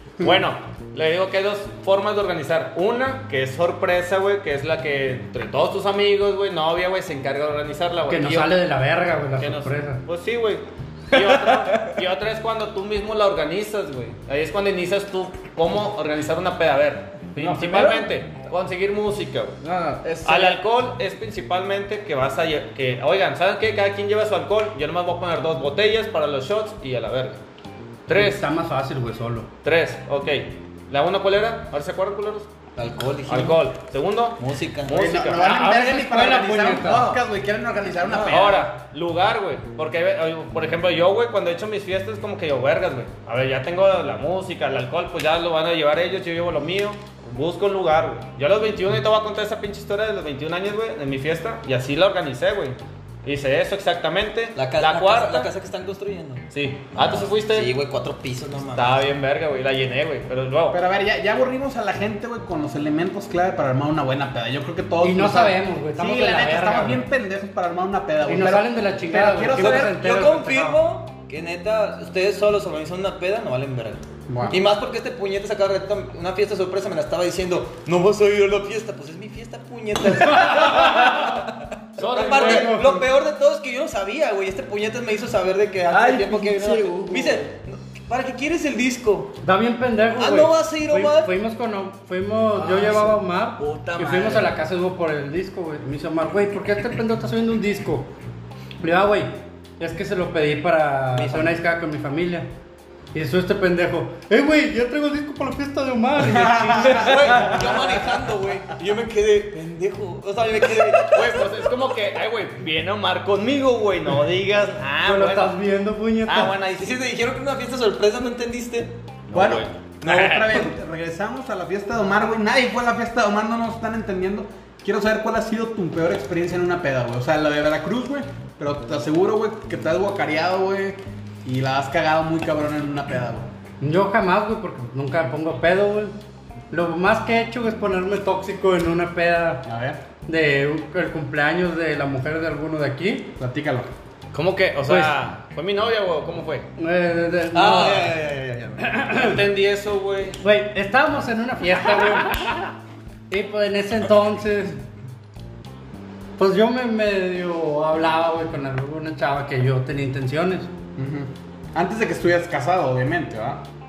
Bueno, le digo que hay dos formas de organizar. Una, que es sorpresa, güey, que es la que entre todos tus amigos, güey, novia, güey, se encarga de organizarla, güey. Que nos Y o- sale de la verga, güey, que la nos- sorpresa. Pues sí, güey. Y otra, y otra es cuando tú mismo la organizas, güey. Ahí es cuando inicias tú cómo organizar una peda. A ver, principalmente, conseguir música, güey. No, no, es. Al alcohol es principalmente que vas a lle- que oigan, ¿saben qué? Cada quien lleva su alcohol. Yo nomás voy a poner dos botellas para los shots y a la verga. Tres, Está más fácil, güey, solo. tres, ok. La una cuál era? ¿Ahora se acuerdan culeros? Alcohol, dijimos. Alcohol. Segundo, Música. Música. No, no van Ahora a ver sí ni fue la para organizar un puñeta. podcast, güey. Quieren organizar una peda. Ahora, lugar, güey. Porque, hay ve- oye, por ejemplo, yo, güey, cuando he hecho mis fiestas, como que yo, vergas, güey. A ver, ya tengo la música, el alcohol, pues ya lo van a llevar ellos, yo llevo lo mío. Busco un lugar, güey. Yo a los 21, ahorita voy a contar esa pinche historia de los 21 años, güey, de mi fiesta. Y así la organicé, güey. Hice eso exactamente. La, ca- la cuarta. casa, la casa que están construyendo. Sí. Ah, tú sí fuiste. Sí, güey, cuatro pisos, no mames. Estaba bien verga, güey. La llené, güey. Pero luego. Pero a ver, ya, ya aburrimos a la gente, güey, con los elementos clave para armar una buena peda. Yo creo que todos. Y no lo saben. sabemos, güey, estamos Sí, de la la neta, verga, estamos güey. bien pendejos para armar una peda, güey. nos Pero- salen de la chingada, Pero güey. quiero Quiero saber. saber- Yo Pero- confirmo que neta, ustedes solos organizan una peda, no valen verga. Wow. Y más porque este puñete sacaba reto, una fiesta sorpresa, me la estaba diciendo, no vas a ir a la fiesta, pues es mi fiesta puñeta. Sorry, Aparte, güey. lo peor de todo es que yo no sabía, güey, este puñete me hizo saber de que hace Ay, tiempo que pinche Hugo. Me dice, ¿para qué quieres el disco? Está bien pendejo, Ah, güey. ¿no vas a ir, Fui- Omar? Ah, Fuimos con... Om- Fuimos... Yo llevaba a Omar. puta Y fuimos madre. a la casa de Hugo por el disco, güey. Me dice Omar, güey, ¿por qué este pendejo está subiendo un disco? Le digo, ah, güey, es que se lo pedí para Mi hacer fam- una discada con mi familia. Y eso este pendejo, eh, güey, ya traigo el disco para la fiesta de Omar. Y yo, "Chinga". Güey, yo manejando, güey, y yo me quedé pendejo, o sea, yo me quedé... Güey, pues es como que, ay, güey, viene Omar conmigo, güey. No digas No nada, lo Ah, bueno. estás viendo, puñeta. Ah, bueno, ahí Y sí. si te dijeron que era una fiesta sorpresa, ¿no entendiste? Bueno, güey. no, otra vez, regresamos a la fiesta de Omar, güey. Nadie fue a la fiesta de Omar, no nos están entendiendo. Quiero saber cuál ha sido tu peor experiencia en una peda, güey. O sea, la de Veracruz, güey. Pero te aseguro, güey, que te has guacareado, güey. Y la has cagado muy cabrón en una peda, güey. Yo jamás, güey, porque nunca me pongo pedo, güey. Lo más que he hecho güey, es ponerme tóxico en una peda A ver, de un- el cumpleaños de la mujer de alguno de aquí. platícalo. ¿Cómo que? O sea, Pues- ¿fue mi novia, güey? ¿Cómo fue? Eh, de- de- Ah, no. ya, ya, ya, ya, ya. No entendí eso, güey. Güey, estábamos en una fiesta, güey. y pues en ese entonces. Pues yo me medio hablaba, güey, con alguna chava que yo tenía intenciones. Ujú. Antes de que estuvieras casado, obviamente, ¿verdad?